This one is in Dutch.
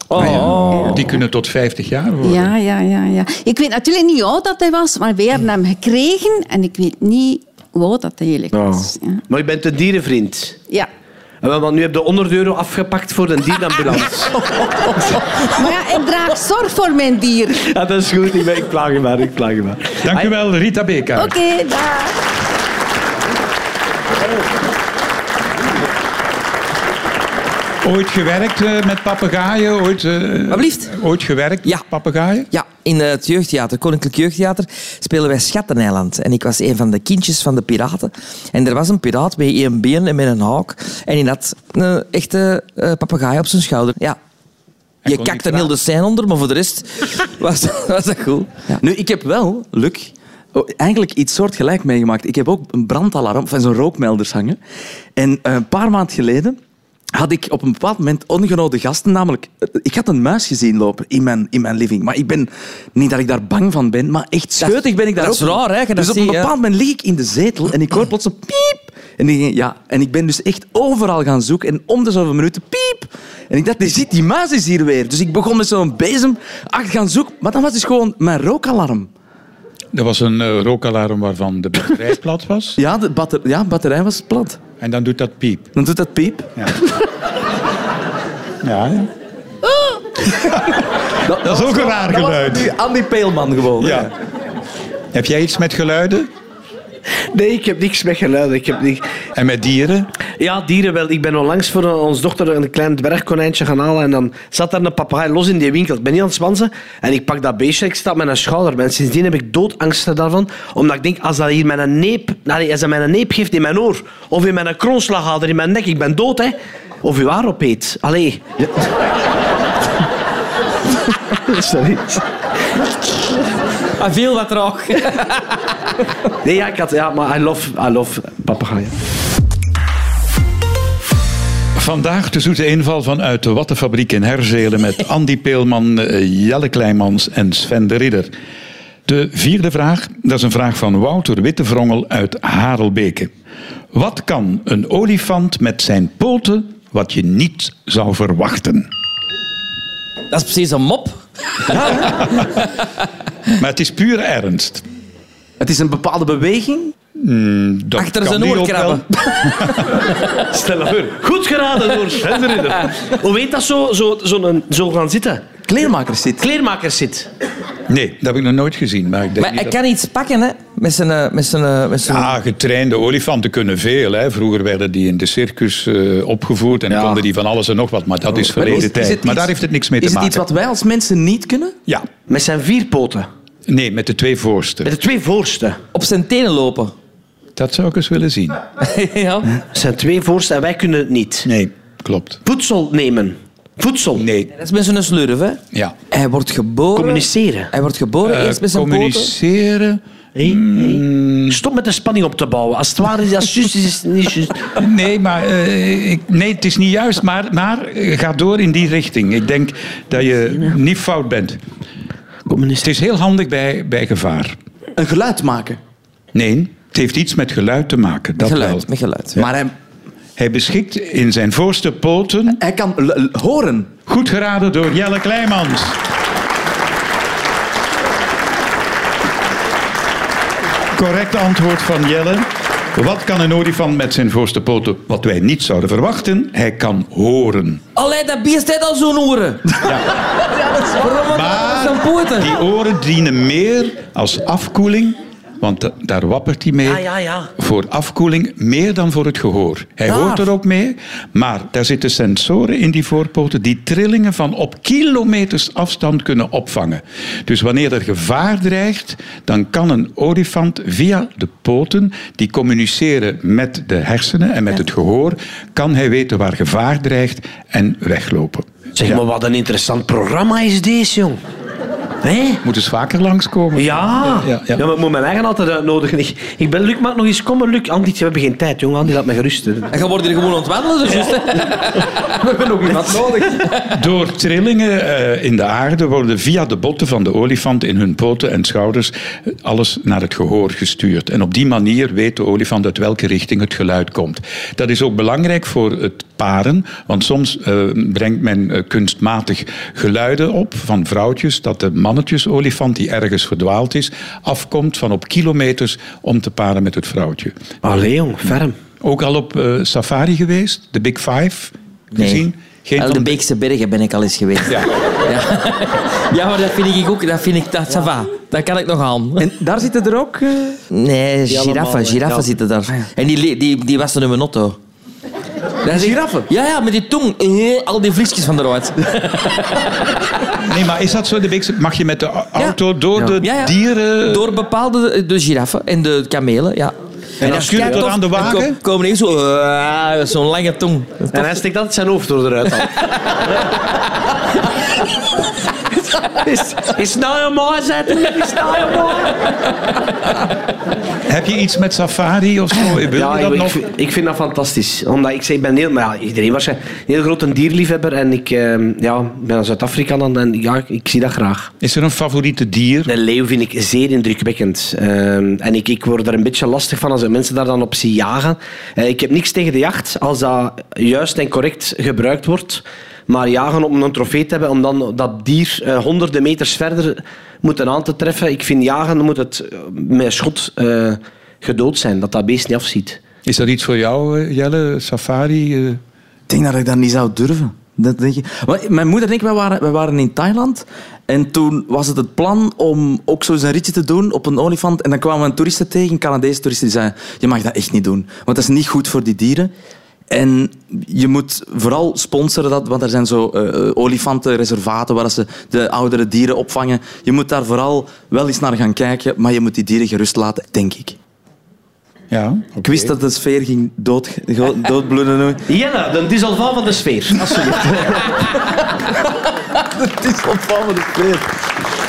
Ah, oh. Oh. ja. Die kunnen tot 50 jaar worden. Ja, ja, ja, ja. Ik weet natuurlijk niet hoe oud dat hij was, maar wij hebben hem gekregen en ik weet niet hoe oud dat hij eigenlijk was. Ja. Maar je bent een dierenvriend. ja. En wel, Want nu heb je 100 euro afgepakt voor een dierenambulance. Maar ja, ik draag zorg voor mijn dier. ja, dat is goed. Ik, ben, ik plaag je maar, ik plaag je maar. Dank u wel, Rita Beka. Oké, dag. Ooit gewerkt eh, met papegaaien? Ooit, eh, Alsjeblieft. ooit gewerkt Ja. met papegaaien? Ja, in het jeugdtheater, Koninklijk Jeugdtheater, spelen wij Schatteneiland. En ik was een van de kindjes van de piraten. En er was een piraat met één been en met een haak. En die had een echte eh papegaai op zijn schouder. Ja. Je kon niet kakt een heel de scène onder, maar voor de rest was, was dat goed. Ja. Nu, ik heb wel, Luc, oh, eigenlijk iets soortgelijk meegemaakt. Ik heb ook een brandalarm, van zo'n rookmelders hangen. En eh, een paar maanden geleden had ik op een bepaald moment ongenode gasten, namelijk... eh, Ik had een muis gezien lopen in mijn, in mijn living. Maar ik ben... Niet dat ik daar bang van ben, maar echt scheutig ben ik daar dat ook is niet. raar, hè, je dat Dus op een ziet, hè. bepaald moment lig ik in de zetel en ik hoor plots een piep. En ik, denk, ja, en ik ben dus echt overal gaan zoeken. En om de zoveel minuten piep. En ik dacht, die, zit, die muis is hier weer. Dus ik begon met zo'n bezem achter gaan zoeken. Maar dat was dus gewoon mijn rookalarm. Er was een eh, rookalarm waarvan de batterij plat was. Ja, de batter ja, batterij was plat. En dan doet dat piep. Dan doet dat piep. Ja, ja. Oh. Dat, is was ook een gewoon- raar dat was geluid. nu Andy Peelman gewoon. Ja. Heb jij iets met geluiden? Nee, ik heb niks met geluiden. Ik heb niks. En met dieren? Ja, dieren wel. Ik ben onlangs voor eh, ons dochter een klein dwergkonijntje gaan halen. En dan zat daar een papegaai los in die winkel. Ik ben niet aan het zwansen. En ik pak dat beestje. Ik sta met een schouder. En sindsdien heb ik doodangsten daarvan. Omdat ik denk, als dat hier mijn neep... allee, als dat mijn neep geeft in mijn oor. Of in mijn kronslagader, in mijn nek. Ik ben dood, hè. Of u haar opeet. Allee. Sorry. Ah, veel wat rook. Nee, ja, ik had... Ja, maar I love, I love papegaaien. Vandaag de zoete inval vanuit de Wattenfabriek in Herzelen met Andy Peelman, eh, Jelle Kleimans en Sven de Ridder. De vierde vraag, dat is een vraag van Wouter Wittevrongel uit Harelbeke. Wat kan een olifant met zijn poten wat je niet zou verwachten? Dat is precies een mop. Maar het is puur ernst. Het is een bepaalde beweging. Dat Achter kan zijn die oor ook wel. krabben. Stel dat voor. Goed geraden door Sven de Ridder. Hoe weet dat zo, zo, zo, een, zo gaan zitten? Kleermakers zit. Kleermakers zit. Nee, dat heb ik nog nooit gezien. Maar ik denk Maar niet hij dat- kan iets pakken, hè. Met zijn... eh, Met zijn, eh, met zijn... Ja, getrainde olifanten kunnen veel. Hè. Vroeger werden die in de circus eh, opgevoerd en konden die van alles en nog wat. Maar dat is verleden het tijd. maar iets- daar heeft het niks mee te Is het maken. iets wat wij als mensen niet kunnen? Ja, Met zijn vier poten. nee, met de twee voorste. Met de twee voorste. Op zijn tenen lopen. Dat, Dat zou ik eens willen zien. ja. Er zijn twee voorstellen en wij kunnen het niet. Nee, klopt. Voedsel nemen. Voedsel. Nee, Dat is met zo'n slurf, hè. ja. Hij wordt geboren... Communiceren. Hij wordt geboren Eh, eerst met zijn poten. communiceren. Hé, hé. Mm. Stop met de spanning op te bouwen. Als het waar is, als het juist is, is het niet juist. Nee, maar, eh, ik, nee, het is niet juist, maar, maar eh, ga door in die richting. Ik denk dat je niet fout bent. Het is heel handig bij, bij gevaar. Een geluid maken. Nee, het heeft iets met geluid te maken. Dat Geluid, wel. met geluid. Maar hij, Hij beschikt in zijn voorste poten, hij kan l- l- horen. goed geraden door Jelle Kleimans. Correct antwoord van Jelle. Wat kan een olifant met zijn voorste poten? Wat wij niet zouden verwachten, hij kan horen. Allee, dat beest heeft al zo'n oren. Ja, dat is waarom had hij Maar zo'n poten? die oren dienen meer als afkoeling, want da- daar wappert hij mee. Voor afkoeling meer dan voor het gehoor. Hij Daar. hoort er ook mee, maar daar zitten sensoren in die voorpoten die trillingen van op kilometers afstand kunnen opvangen. Dus wanneer er gevaar dreigt, dan kan een olifant via de poten, die communiceren met de hersenen en met het gehoor, kan hij weten waar gevaar dreigt en weglopen. Zeg Ja. maar, wat een interessant programma is deze, jong. Hé? Moet eens vaker langskomen. Ja. Ja, Ja, ja. maar ik moet mijn eigen altijd uitnodigen. Ik, ik ben Luc, maak nog eens komen. Luc, Andy, we hebben geen tijd, jong. Andy, laat me gerust. hè. En je wordt hier gewoon ontwandelen, dus juist, hè. We hebben nog iemand nodig. Door trillingen eh, in de aarde worden via de botten van de olifant in hun poten en schouders eh, alles naar het gehoor gestuurd. En op die manier weet de olifant uit welke richting het geluid komt. Dat is ook belangrijk voor het paren, want soms eh, brengt men eh, kunstmatig geluiden op van vrouwtjes, dat de mannetjesolifant die ergens verdwaald is, afkomt van op kilometers om te paren met het vrouwtje. Allee, jong, ferm. Ook al op eh, safari geweest, de Big Five, Nee. gezien? Geen Wel, van de de- Beekse Bergen ben ik al eens geweest. Ja, ja. maar dat vind ik ook... Dat vind ik... Dat, ça va. Dat kan ik nog aan. En daar zitten er ook... eh, Nee, allemaal, hè. giraffen. Giraffen Ja. zitten daar. En die, le- die, die wassen hun auto. Dat is Giraffen? Ja, ja, met die tong. Eh, Al die vliesjes van eruit. Nee, maar is dat zo? De Beekse- Mag je met de au- auto door de Ja, ja. dieren... Door bepaalde... De giraffen en de kamelen, ja. En, dan schuurt het aan de wagen? Dan komen even zo... eh, Zo'n lange tong. En hij steekt altijd zijn hoofd door eruit. al. is, is nou een mooi zetten? Is nou een mooi? Heb je iets met safari of zo? Wil ja, je dat ik, nog? vind- ik vind dat fantastisch. Omdat ik, zeg, ik ben heel, maar ja, iedereen waarschijnlijk, een heel groot een dierliefhebber. En ik ehm, ja, ben een Zuid-Afrikaan dan en ja, ik, ik zie dat graag. Is er een favoriete dier? De leeuw vind ik zeer indrukwekkend. Ehm, en ik, ik word er een beetje lastig van als ik mensen daar dan op zie jagen. Eh, ik heb niks tegen de jacht als dat juist en correct gebruikt wordt. Maar jagen om een trofee te hebben, om dan dat dier eh, honderden meters verder moeten aan te treffen. Ik vind jagen dan moet het eh, met een schot eh, gedood zijn, dat dat beest niet afziet. Is dat iets voor jou, eh, Jelle? Safari? eh? Ik denk dat ik dat niet zou durven. Dat denk ik. Maar Mijn moeder en ik, wij waren, wij waren in Thailand. En toen was het het plan om ook zo eens een ritje te doen op een olifant. En dan kwamen we een toeriste tegen, een Canadese toerist, die zei... Je mag dat echt niet doen, want dat is niet goed voor die dieren. En je moet vooral sponsoren dat, want er zijn zo eh, olifantenreservaten waar ze de oudere dieren opvangen. Je moet daar vooral wel eens naar gaan kijken, maar je moet die dieren gerust laten, denk ik. Ja. Ik wist dat de sfeer ging dood, go- doodbloeden. Jelle, de dissolvant van de sfeer. Het is opvallend sfeer.